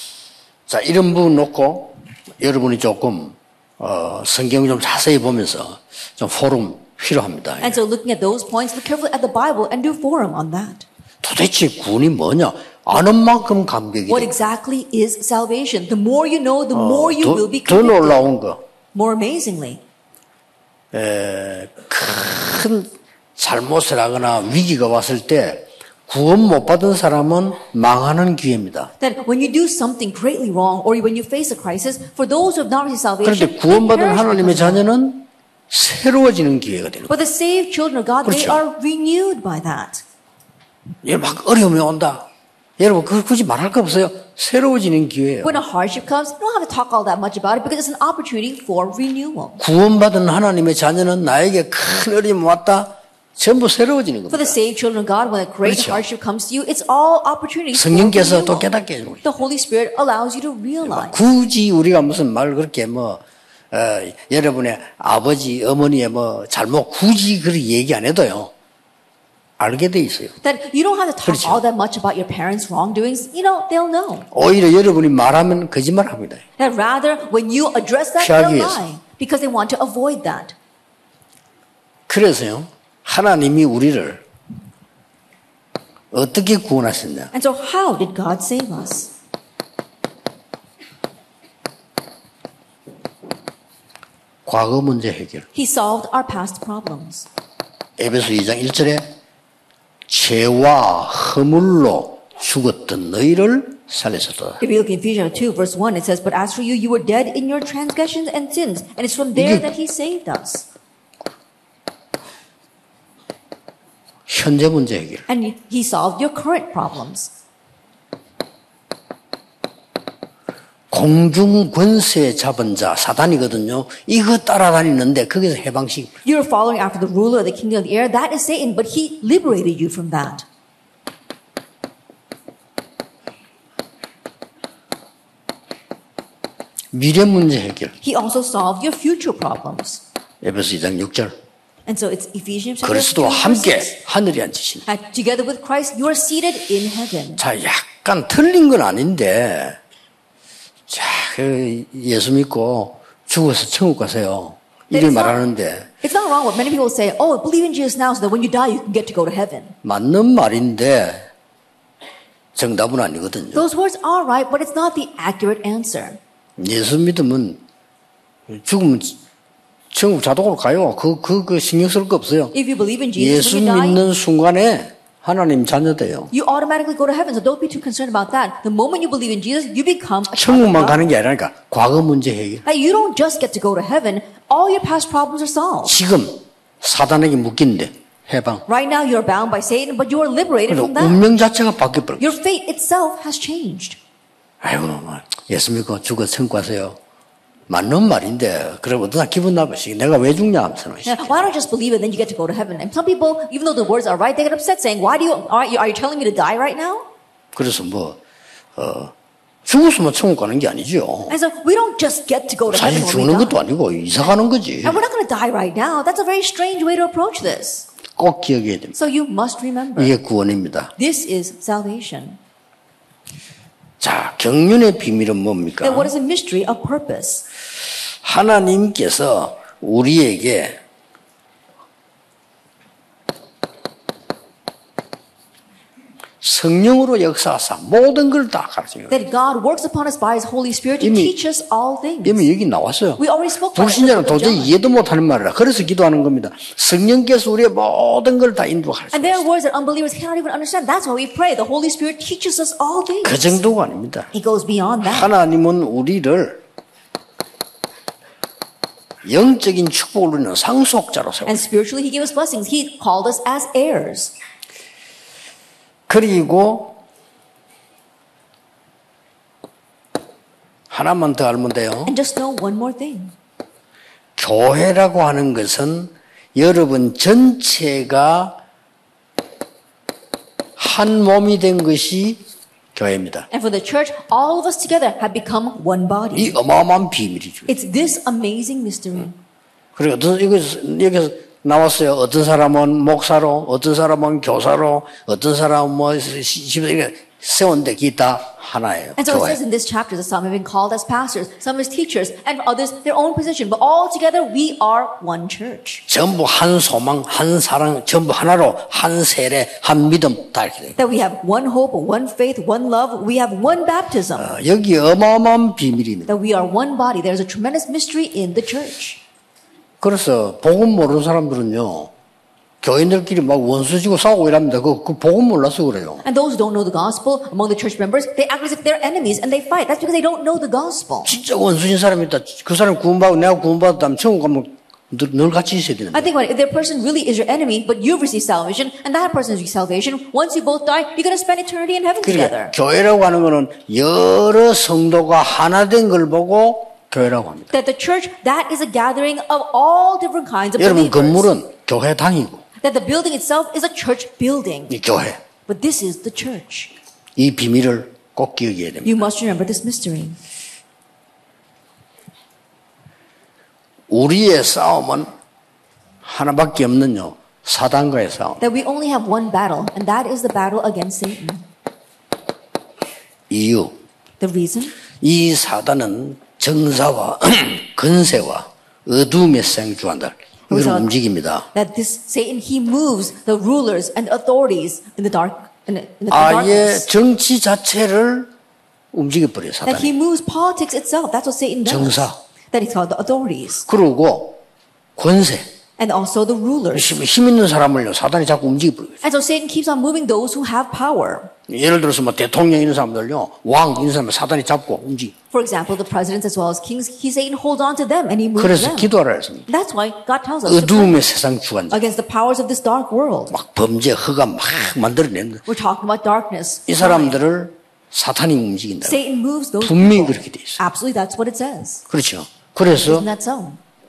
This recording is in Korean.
자, 이런 부분 놓고 여러분이 조금 어, 성경을 좀 자세히 보면서 좀 포럼 필요합니다. And so looking at those points, look carefully at the Bible and do forum on that. 도대체 구원이 뭐냐? 아는 만큼 감격이 What 돼. exactly is salvation? The more you know, the Oh, more you will be 어, 더, 더 convicted. 놀라운 거. More amazingly, 큰 잘못을 하거나 위기가 왔을 때 구원 못 받은 사람은 망하는 기회입니다. that when you do something greatly wrong or when you face a crisis, for those who have not received salvation, 그런데 they 구원받은 perish 하나님의 because of that. 자녀는 새로워지는 기회가 되는 거예요. But the saved children of God, they 그렇죠. are renewed by that. 예, 막 어려움이 온다. 여러분, 그걸 굳이 말할 거 없어요. 새로워지는 기회예요. When a hardship comes, you don't have to talk all that much about it because it's an opportunity for renewal. 구원받은 하나님의 자녀는 나에게 큰 어려움이 왔다. 전부 새로워지는 For the 겁니다. saved children of God, when a great 그렇죠. hardship comes to you, it's all opportunity for 성령께서 또 renewal. 깨닫게 해주고 있어요. The Holy Spirit allows you to realize. 굳이 우리가 무슨 말 그렇게 뭐 어, 여러분의 아버지 어머니의 뭐 잘못 굳이 그렇게 얘기 안 해도요 알게 돼 있어요. That you don't have to talk 그렇죠. all that much about your parents' wrongdoings. You know, they'll know. 오히려 여러분이 말하면 거짓말합니다. That rather, when you address that, 피하기 they'll 위해서. lie. Because they want to avoid that. 그래서요 하나님이 우리를 어떻게 구원하셨냐? And so, how did God save us? 과거 문제 해결. He solved our past problems. 에베소 2장 1절에 죄와 허물로 죽었던 너희를 살리셨다. If you look in Ephesians 2, verse 1, it says, But as for you, you were dead in your transgressions and sins. And it's from there 이게- that He saved us. 현재 문제 해결. And He solved your current problems. 공중 권세 잡은 자 사단이거든요. 이거 따라다니는데 거기서 해방식 You're following after the ruler of the kingdom of the air. That is Satan, but he liberated you from that. 미래 문제 해결. He also solved your future problems. 에베소 2장 6절. And so it's Ephesians chapter 2, 그리스도와 verse 함께 6. 하늘에 앉으신. And together with Christ, you are seated in heaven. 자, 약간 틀린 건 아닌데. 자, 그 예수 믿고 죽어서 천국 가세요. 이래 말하는데 It's not wrong what many people say, oh, believe in Jesus now so that when you die, you can get to go to heaven. 맞는 말인데 정답은 아니거든요. Those words are right, but it's not the accurate answer. 예수 믿으면 죽으면 천국 자동으로 가요. 그, 그, 그 신경 쓸 거 없어요. If you believe in Jesus, 예수 when you die, 믿는 순간에 하나님 자녀돼요. You automatically go to heaven, so don't be too concerned about that. The moment you believe in Jesus, you become a child of 천국만 God. 가는 게 아니라니까 과거 문제 해결. That you don't just get to go to heaven, all your past problems are solved. 지금 사단에게 묶인데 해방. Right now you're bound by Satan, but you are liberated 그래서 from that. 운명 자체가 바뀌어 버려. Your fate itself has changed. 아이고 뭐, 예수 믿고 죽어 천국하세요. 맞는 말인데 그럼 어떠나 기분 나쁘시. 내가 왜 죽냐 하면서. Yeah, why don't just believe it, then you get to go to heaven? And some people, even though the words are right, they get upset saying, Why do you are you, are you telling me to die right now? 그래서 뭐 어, 죽었으면 천국 가는 게 아니죠. And so we don't just get to go to 사실 heaven. When 죽는 we die. 것도 아니고 이사 가는 거지. And we're not going to die right now. That's a very strange way to approach this. 꼭 기억해야 됩니다. So you must remember 이게 구원입니다. this is salvation. 자, 경륜의 비밀은 뭡니까? Then what is the mystery of purpose? 하나님께서 우리에게 성령으로 역사하사 모든 걸 다 가르쳐요. That God works upon us by His Holy Spirit to 이미- teach us all things. 이미 여기 나왔어요. We already spoke about it in 불신자는 the book of 도저히 John. 이해도 못하는 말이라. 그래서 기도하는 겁니다. 성령께서 우리의 모든 걸 다 인도할 수 And there 있어요. are words that unbelievers cannot even understand. That's why we pray. The Holy Spirit teaches us all things. 그 정도가 아닙니다. It goes beyond that. 하나님은 우리를 영적인 축복을 누리는 상속자로 세워요. And spiritually, He gave us blessings. He called us as heirs. 그리고 하나만 더 알면 돼요. And just know one more thing. 교회라고 하는 것은 여러분 전체가 한 몸이 된 것이 교회입니다. And for the church, all of us together have become one body. 이 어마어마한 비밀이죠. It's this amazing mystery. 그리고 어떤, 여기서, 여기서 나왔어요. 어떤 사람은 목사로, 어떤 사람은 교사로, 어떤 사람은 뭐, 시- 시- 이렇게 세운데 그게 다 하나예요. And so it 교회. says in this chapter that some have been called as pastors, some as teachers, and others their own position. But all together, we are one church. 전부 한 소망, 한 사랑, 전부 하나로 한 세례, 한 믿음 다 이렇게 돼요. That we have one hope, one faith, one love. We have one baptism. 어, 여기 어마어마한 비밀입니다. that we are one body. There's a tremendous mystery in the church. 그래서 복음 모르는 사람들은요, 교인들끼리 막 원수지고 싸우고 이랍니다. 그, 그 복음 몰라서 그래요. And those who don't know the gospel among the church members, they act as if they're enemies and they fight. That's because they don't know the gospel. 진짜 원수인 사람이 있다. 그 사람 구원받고 내가 구원받았다면 천국 가면 늘, 늘 같이 있어야 되는데. I think about it. If that person really is your enemy, but you've received salvation and that person has received salvation, once you both die, you're going to spend eternity in heaven 그러니까 together. 교회라고 하는 거는 여러 성도가 하나 된 걸 보고 교회라고 합니다. That the church, that is a gathering of all different kinds of 여러분 believers. 건물은 교회당이고 That the building itself is a church building. 이 교회 But this is the church. 이 비밀을 꼭 기억해야 됩니다. You must remember this mystery. 우리의 싸움은 하나밖에 없는요. 사단과의 싸움. That we only have one battle, and that is the battle against Satan. 이유. The reason? 이 사단은 정사와 근세와 어둠의 생주한다. 이걸 우선- 움직입니다. that this Satan he moves the rulers and authorities in the dark in the, in the 아예 darkness. 정치 자체를 움직여버려요, That 사단이. he moves politics itself. That's what Satan does. 정사. That he's called the authorities 그러고 권세. and also the rulers. 힘- 힘 있는 사람을요, 사단이 자꾸 움직여버려요. And so Satan keeps on moving those who have power. 예를 들어서 뭐 대통령 이런 사람들요, 왕 이런 사람을 사단이 잡고 움직여. For example, the presidents as well as kings. He Satan holds on to them and he moves 음, 그래서 them. 기도하라 했습니다. That's why God tells 아, us to pray 어둠의 세상 주관자. against the powers of this dark world. 막 범죄, 허감 막 만들어낸다. We're talking about darkness. 이 사람들을 사탄이 움직인다. Satan moves those. 분명히 그렇게 돼 있어요. Absolutely, that's what it says. 그렇죠. Isn't 그래서 that so?